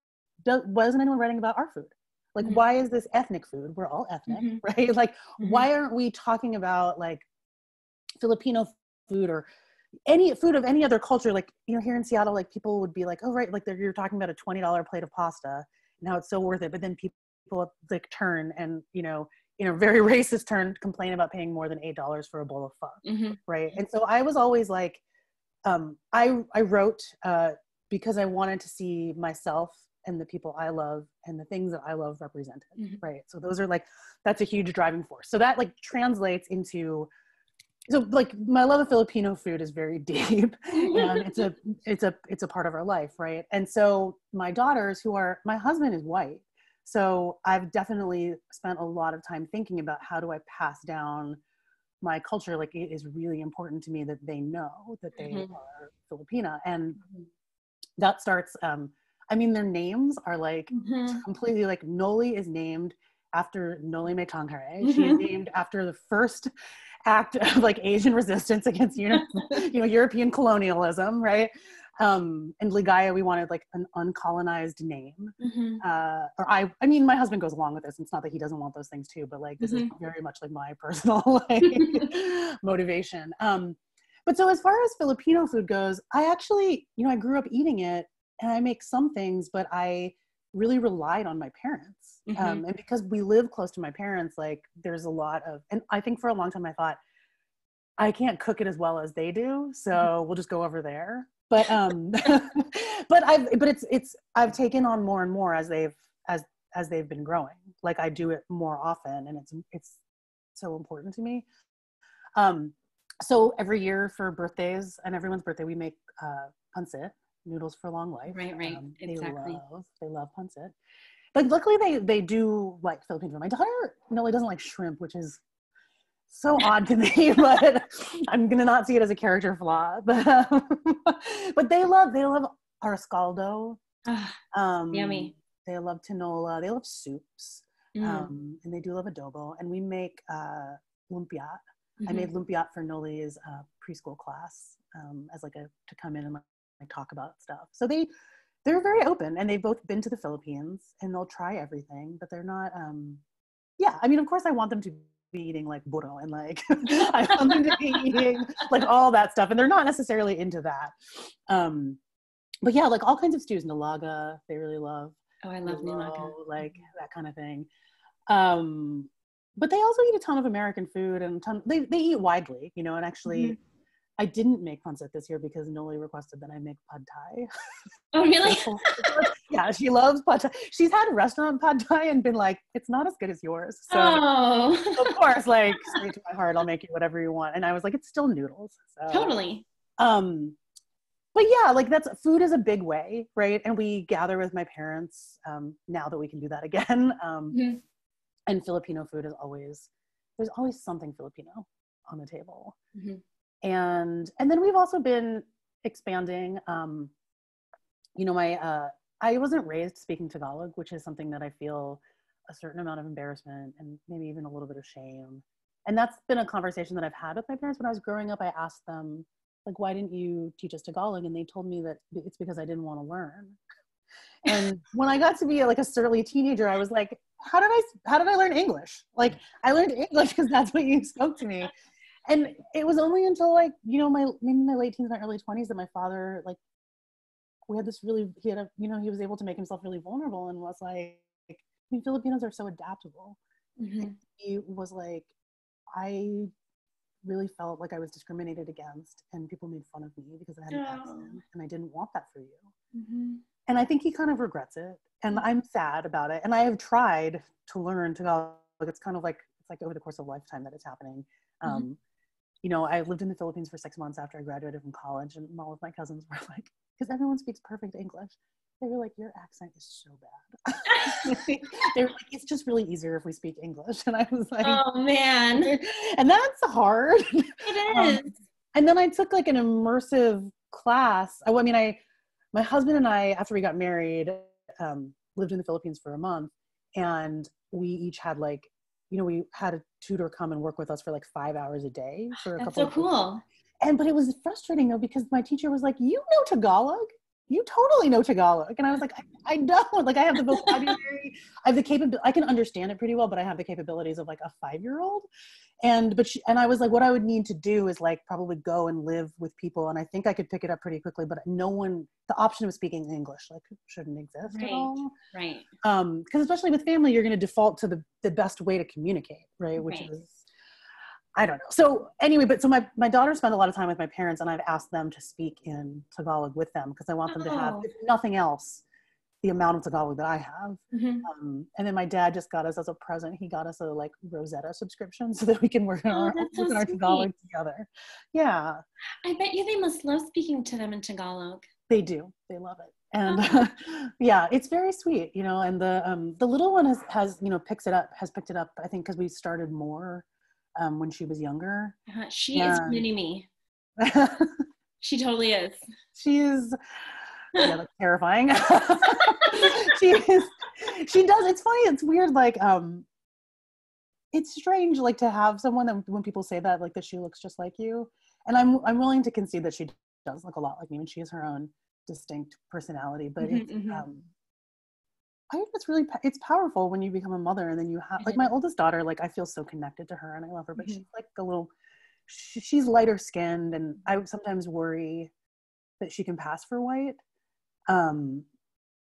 does, wasn't anyone writing about our food? Like, mm-hmm. why is this ethnic food? We're all ethnic, mm-hmm. right? Like, mm-hmm. why aren't we talking about like Filipino food or any food of any other culture? Like, you know, here in Seattle, like people would be like, oh, right, like you're talking about a $20 plate of pasta. Now it's so worth it. But then people like turn and, you know, you know, very racist turn complain about paying more than eight dollars for a bowl of pho, mm-hmm. right? And so I was always like, um, I I wrote uh, because I wanted to see myself and the people I love and the things that I love represented, mm-hmm. right? So those are like that's a huge driving force. So that like translates into so like my love of Filipino food is very deep and it's a it's a it's a part of our life, right? And so my daughters who are my husband is white so I've definitely spent a lot of time thinking about how do I pass down my culture. Like it is really important to me that they know that they mm-hmm. are Filipina. And that starts, um, I mean, their names are like mm-hmm. completely like Noli is named after Noli Me Tangere. She is mm-hmm. named after the first act of like Asian resistance against you know, you know European colonialism, right? Um, and Ligaya, we wanted like an uncolonized name. Mm-hmm. Uh, or I, I mean, my husband goes along with this. It's not that he doesn't want those things too, but like this mm-hmm. is very much like my personal like motivation. Um, but so as far as Filipino food goes, I actually, you know, I grew up eating it, and I make some things, but I really relied on my parents. Mm-hmm. Um, and because we live close to my parents, like there's a lot of, and I think for a long time I thought, I can't cook it as well as they do, so mm-hmm. we'll just go over there. But um, but I've but it's it's I've taken on more and more as they've as as they've been growing. Like I do it more often, and it's it's so important to me. Um, so every year for birthdays and everyone's birthday, we make uh, pancit, noodles for long life. Right, right, um, exactly. They love, they love pancit. But luckily, they they do like Filipino food. My daughter, Noli doesn't like shrimp, which is so odd to me. But I'm gonna not see it as a character flaw. But um, but they love they love arroz um, yummy. They love tinola. They love soups, mm. um, and they do love adobo. And we make uh, lumpia. Mm-hmm. I made lumpia for Noli's uh, preschool class um, as like a to come in and like, talk about stuff. So they they're very open and they've both been to the Philippines and they'll try everything, but they're not um yeah, I mean of course I want them to be eating like buro and like I want them to be eating like all that stuff. And they're not necessarily into that. Um but yeah, like all kinds of stews, nilaga, they really love. Oh, I love nilaga. Like that kind of thing. Um but they also eat a ton of American food and ton they, they eat widely, you know, and actually mm-hmm I didn't make pancit this year because Noli requested that I make pad thai. Oh, really? yeah, she loves pad thai. She's had restaurant pad thai and been like, it's not as good as yours. So, oh. of course, like, straight to my heart, I'll make you whatever you want. And I was like, it's still noodles. So, totally. Um, but yeah, like that's food is a big way, right? And we gather with my parents um, now that we can do that again. Um, mm-hmm. And Filipino food is always there's always something Filipino on the table. Mm-hmm and and then we've also been expanding um you know my uh i wasn't raised speaking tagalog which is something that i feel a certain amount of embarrassment and maybe even a little bit of shame. And that's been a conversation that i've had with my parents. When i was growing up i asked them like why didn't you teach us tagalog? And they told me that it's because i didn't want to learn. And when i got to be like a surly teenager i was like how did i how did i learn english? Like i learned english because that's what you spoke to me. And it was only until like you know my maybe my late teens my early 20s that my father like we had this really he had a you know he was able to make himself really vulnerable and was like I mean, Filipinos are so adaptable. Mm-hmm. He was like, I really felt like I was discriminated against, and people made fun of me because I had an oh. accent, and I didn't want that for you. Mm-hmm. And I think he kind of regrets it, and mm-hmm. I'm sad about it. And I have tried to learn Tagalog. Like it's kind of like it's like over the course of a lifetime that it's happening. Mm-hmm. Um, you know, I lived in the Philippines for six months after I graduated from college, and all of my cousins were like, because everyone speaks perfect English. They were like, your accent is so bad. they were like, it's just really easier if we speak English. And I was like, oh man. And that's hard. It is. um. Um, and then I took like an immersive class. I, I mean, I, my husband and I, after we got married, um, lived in the Philippines for a month, and we each had like you know, we had a tutor come and work with us for like five hours a day for a That's couple. so cool. And but it was frustrating though because my teacher was like, "You know Tagalog." you totally know Tagalog. And I was like, I, I don't. Like, I have the vocabulary, I have the capability, I can understand it pretty well, but I have the capabilities of like a five year old. And, but, she, and I was like, what I would need to do is like probably go and live with people. And I think I could pick it up pretty quickly, but no one, the option of speaking English like shouldn't exist right, at all. Right. Um, cause especially with family, you're going to default to the, the best way to communicate, right? Which right. is I don't know. So anyway, but so my, my daughter spent a lot of time with my parents and I've asked them to speak in Tagalog with them because I want them oh. to have, oh. if nothing else, the amount of Tagalog that I have. Mm-hmm. Um, and then my dad just got us as a present, he got us a like Rosetta subscription so that we can work on oh, our, so our Tagalog together. Yeah. I bet you they must love speaking to them in Tagalog. They do. They love it. And oh. yeah, it's very sweet, you know, and the, um, the little one has, has, you know, picks it up, has picked it up, I think, because we started more um, when she was younger. Uh, she is mini me. she totally is. She is yeah, that's terrifying. she is she does it's funny, it's weird, like um it's strange like to have someone that when people say that like that she looks just like you and i'm i'm willing to concede that she does look a lot like me and she has her own distinct personality but mm-hmm, it's mm-hmm. um I think it's really it's powerful when you become a mother and then you have like my oldest daughter like I feel so connected to her and I love her but mm-hmm. she's like a little she, she's lighter skinned and I sometimes worry that she can pass for white um